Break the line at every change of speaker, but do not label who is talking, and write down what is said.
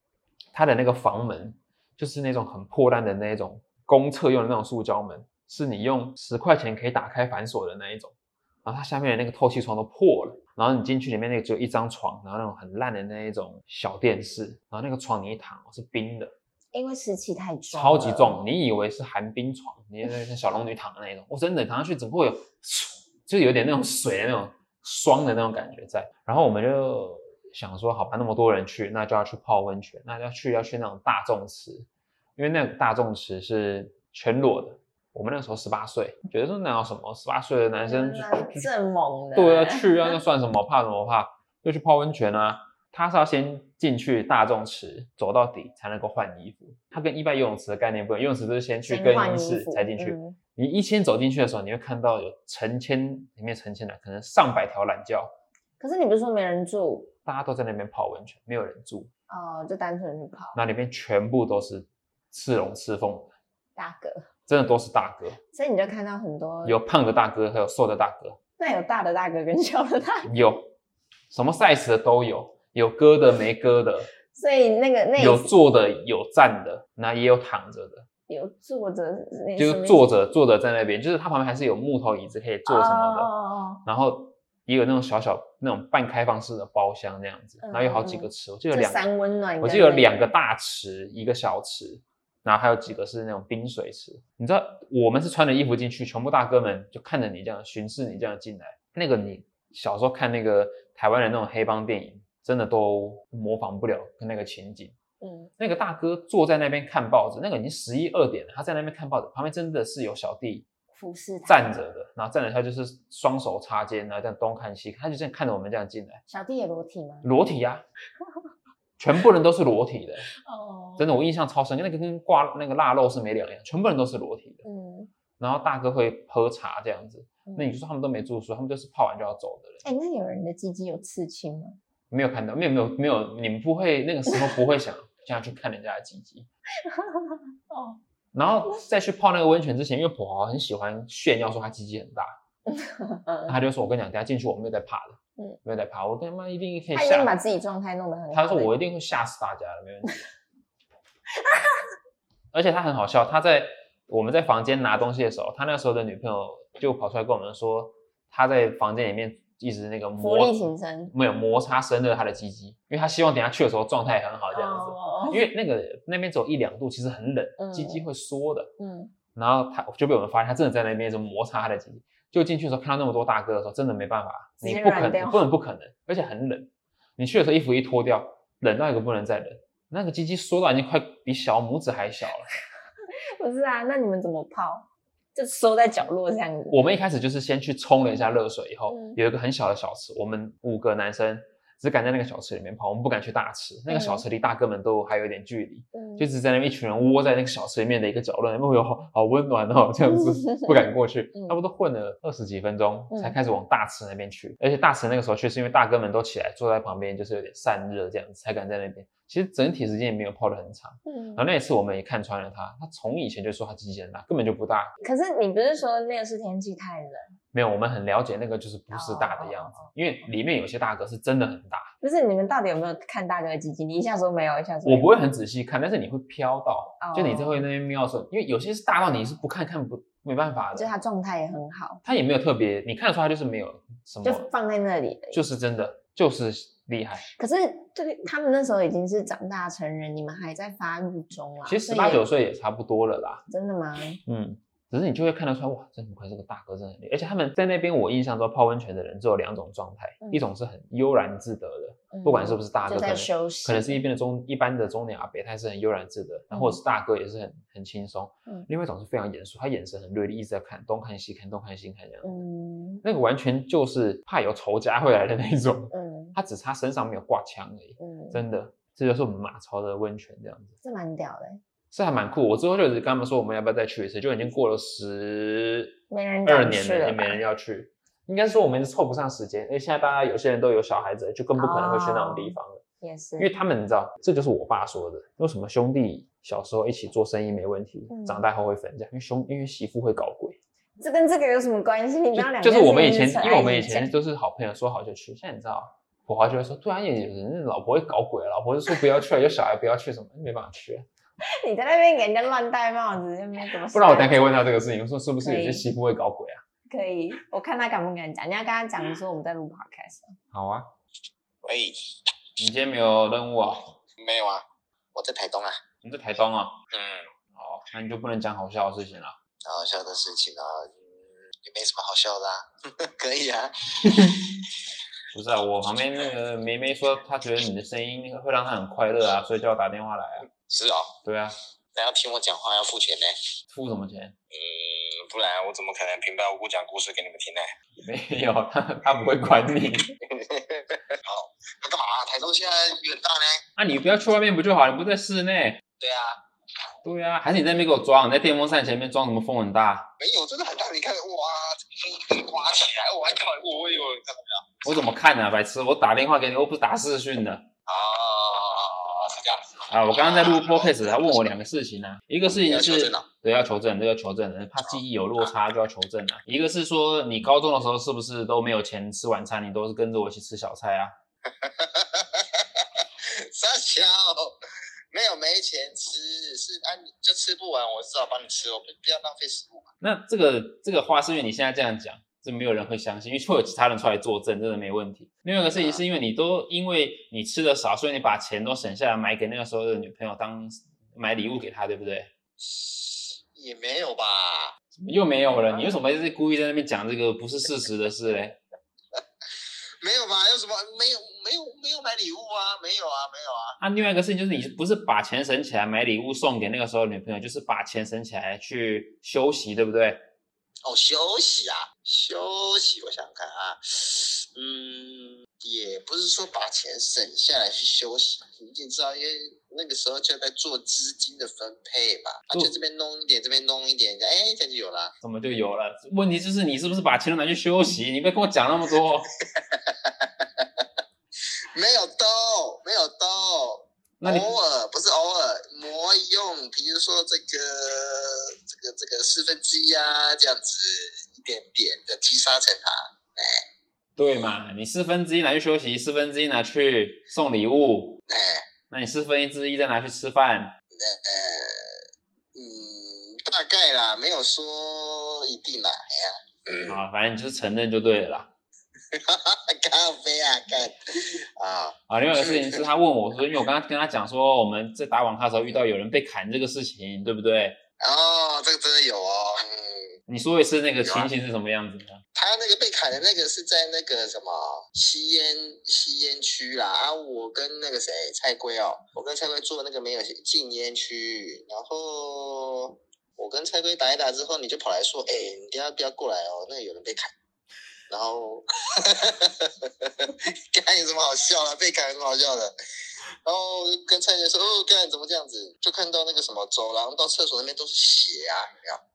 它的那个房门就是那种很破烂的那种公厕用的那种塑胶门，是你用十块钱可以打开反锁的那一种。然后它下面的那个透气窗都破了，然后你进去里面那个只有一张床，然后那种很烂的那一种小电视，然后那个床你一躺是冰的，
因为湿气太重，
超级重，。你以为是寒冰床，你以为是小龙女躺的那一种，我真的躺上去怎么会有，就有点那种水的那种霜的那种感觉在。然后我们就想说，好吧，那么多人去，那就要去泡温泉，那要去要去那种大众池，因为那个大众池是全裸的。我们那时候十八岁，觉得说哪有什么，十八岁的男生就就
嗯正猛的，
对啊，去啊，那算什么？怕什么怕？就去泡温泉啊。他是要先进去大众池走到底才能够换衣服，它跟一般游泳池的概念不一样，游泳池就是先去
先
更
换
衣
衣
室
服
才进去。
嗯
你一先走进去的时候，你会看到有成千里面成千的，可能上百条懒觉，
可是你不是说没人住
大家都在那边泡温泉，没有人住，
哦，就单纯去跑
那里面全部都是赤龙赤凤的，
大哥，
真的都是大哥，
所以你就看到很多
有胖的大哥，还有瘦的大哥，
那有大的大哥跟小的大哥，
有什么 size 的都有，有割的没割的。
所以那个那一
有坐的，有站的，那也有躺着的，
有坐着，那
就
什么
是坐着坐着在那边，就是它旁边还是有木头椅子可以坐什么的，
哦哦哦
然后也有那种小小那种半开放式的包厢那样子，然后有好几个池，我记
哦
得有两
就三
个，
温暖，
我记得有两个，大池，一个小池，然后还有几个是那种冰水池。你知道我们是穿着衣服进去，全部大哥们就看着你这样巡视你这样进来，那个你小时候看那个台湾的那种黑帮电影，真的都模仿不了那个情景。
嗯，
那个大哥坐在那边看报纸，那个已经十一二点了，他在那边看报纸，旁边真的是有小弟
服侍他
站着，的，然后站着他就是双手插肩，然后这样东看西看，他就这样看着我们这样进来，
小弟也裸体吗？
裸体呀、全部人都是裸体的，
哦
真的我印象超深，那个跟挂那个腊肉是没两样，全部人都是裸体的。
嗯，
然后大哥会喝茶这样子，
嗯
那你就说他们都没住宿，他们就是泡完就要走的人，
哎，那有人的鸡鸡有刺青吗？
没有看到，没有没有没有，你们不会那个时候不会想 这样去看人家的鸡鸡，
哦，
然后再去泡那个温泉之前，因为普豪很喜欢炫耀说他鸡鸡很大，
嗯
他就说：“我跟你讲，等下进去我没有在怕的，
嗯
没有在怕，我跟他妈一定可以
他已经把
吓。
自己状态弄得很”好。
他说：“我一定会吓死大家的，没问题。” 而且他很好笑，他在我们在房间拿东西的时候，他那时候的女朋友就跑出来跟我们说，他在房间里面一直那个
福
磨
利挺身
没有摩擦生热他的鸡鸡，因为他希望等下去的时候状态很好这样子，
子
因为那个那边只有一两度，其实很冷，
哦嗯
鸡鸡会缩的。
嗯，
然后他就被我们发现，他真的在那边就摩擦他的鸡鸡。就进去的时候看到那么多大哥的时候，真的没办法，
直接
你不可
软
能，
掉
不能不可能，而且很冷。你去的时候衣服一脱掉，冷到一个不能再冷，那个鸡鸡缩到已经快比小拇指还小了。
不是啊，那你们怎么泡？就收在角落这样子。
我们一开始就是先去冲了一下热水，以后、
嗯
有一个很小的小池，我们五个男生只敢在那个小池里面泡，我们不敢去大池，那个小池离大哥们都还有一点距离。
嗯
就只在那边一群人窝在那个小池里面的一个角落，那边会有好好温暖哦，这样 子不敢过去
嗯，
差不多混了二十几分钟
嗯
才开始往大池那边去，而且大池那个时候去是因为大哥们都起来坐在旁边，就是有点散热这样子才敢在那边。其实整体时间也没有泡得很长，
嗯
然后那一次我们也看穿了他，他从以前就说他鸡鸡很大，根本就不大，
可是你不是说那个是天气太冷？
没有，我们很了解那个就是不是大的样
哦
子，因为里面有些大哥是真的很大，
不是你们到底有没有看大哥的鸡鸡？你一下说没有，一下说
我
有
不会很仔细看，但是你会飘到，就你在
哦
会那边瞄的时候，因为有些是大到你是不看看不没办法的，
就他状态也很好，
他也没有特别，你看得出他就是没有什么，
就放在那里而已。
就是真的就是厉害。
可是对他们那时候已经是长大成人，你们还在发育中啊。
其实
所
十
以
八九岁也差不多了啦，
真的吗？
嗯，只是你就会看得出来，哇，真不愧是个大哥，真的很厉害。而且他们在那边，我印象中泡温泉的人只有两种状态，
嗯
一种是很悠然自得的，
嗯
不管是不是大哥，
就
可
在
能
休息，
可能是一边的中一般的中年阿伯，他也是很悠然自得，然后或者是大哥也是很很轻松。
嗯
另外一种是非常严肃，他眼神很锐利，一直在看东看西看东看西看这样。
嗯
那个完全就是怕有仇家会来的那一种，
嗯
他只差身上没有挂枪而已。
嗯，
真的，这就是我们马超的温泉这样子，
这蛮屌的，
是还蛮酷。我之后就一直跟他们说我们要不要再去一次，就已经过了十
没人
二
敢
年
去
了，
了
也
吧
没人要去。应该说我们一直凑不上时间，因为现在大家有些人都有小孩子了，就更不可能会去那种地方了。
也是，
因为他们你知道，这就是我爸说的，为什么兄弟小时候一起做生意没问题，
嗯
长大后会分家，因为兄因为媳妇会搞鬼。
这跟这个有什么关系？你不要两
就就是
件
我们
事
以
情
前
扯，在
因为我们
一
以
起
前
讲
都是好朋友，说好就去。现在你知道，普华就会说，对啊，有人老婆会搞鬼啊，老婆就说不要去啊，有小孩不要去什么，没办法去啊。
你在那边给人家乱戴帽子，就没怎么。啊
不然我等下可以问他这个事情，说是不是有
可
些
以
媳妇会搞鬼啊？
可以，我看他敢不敢讲。你要跟他讲说我们在录 podcast，
好啊，
喂，
你今天没有任务啊？
没有啊，我在台东啊。
你在台东啊？
嗯，
哦，那你就不能讲好笑的事情了。
好笑的事情啊，嗯，也没什么好笑的、啊， 可以啊。
不是啊，我旁边那个梅梅说，她觉得你的声音会让她很快乐啊，所以叫我打电话来啊。
是哦，
对啊，
那要听我讲话要付钱呢。
付什么钱？
嗯，不然我怎么可能平白无故讲故事给你们听呢？
没有，她她不会管你。
好，那干嘛、啊台东现在雨很大呢。
啊，你不要去外面不就好？你不在室内。
对啊，
对啊，还是你在那边给我装？你在电风扇前面装什么风很大？
没有，真的很大。你看，哇，这个风刮起来，啊我还看我有看到没有？
我怎么看呢、白痴！我打电话给你，又不是打视讯的
啊，是这样子。
啊！我刚刚在录 podcast，他问我两个事情啊，一个事情
要求
是
证啊
对要求证，这要求证的，怕记忆有落差就要求证啊。一个是说你高中的时候是不是都没有钱吃晚餐，你都是跟着我一起吃小菜啊？
傻小，没有没钱吃，是啊，你就吃不完，我至少帮你吃，我哦不不要浪费食物嘛。
那这个这个话是因为你现在这样讲，这没有人会相信，因为会有其他人出来作证，真的没问题。另外一个事情是因为你都因为你吃的少，所以你把钱都省下来买给那个时候的女朋友当买礼物给她，对不对？
也没有吧，
怎么又没有了？你为什么一直故意在那边讲这个不是事实的事嘞？
没有吧？有什么没有没有没有买礼物啊？没有啊，没有啊。
啊，另外一个事情就是你不是把钱省起来买礼物送给那个时候的女朋友，就是把钱省起来去休息，对不对？
哦，休息啊，休息，我想想看啊，嗯，也不是说把钱省下来去休息，你也知道，因为那个时候就在做资金的分配嘛，啊，
做
就这边弄一点，这边弄一点，哎，这样就有了。
怎么就有了？问题就是你是不是把钱都拿去休息？你别跟我讲那么多。
没有兜，没有兜，
那你
偶尔不是偶尔挪用，比如说这个这个这个四分之一啊，这样子一点点的积沙成塔。
对嘛？你四分之一拿去休息，四分之一拿去送礼物，
哎
那你四分之一再拿去吃饭。
呃，嗯，大概啦，没有说一定啦。 哎呀，
啊，反正你就是承认就对了啦。
咖啡啊，干啊，
啊，另外一个事情是他问我说，因为我刚刚跟他讲说，我们在打网咖的时候遇到有人被砍这个事情，对不对？
哦，这个真的有哦，嗯，
你说一次那个情形是什么样子的？
他那个被砍的那个是在那个什么吸烟吸烟区啦，啊，我跟那个谁蔡圭哦，我跟蔡圭做那个没有禁烟区，然后我跟蔡圭打一打之后，你就跑来说，哎、你等一下不要过来哦，那个有人被砍，然后， 干有什么好笑的？被砍有什么好笑的？然后我就跟蔡圭说，哦，干怎么这样子？就看到那个什么走廊到厕所那边都是血啊，有没有？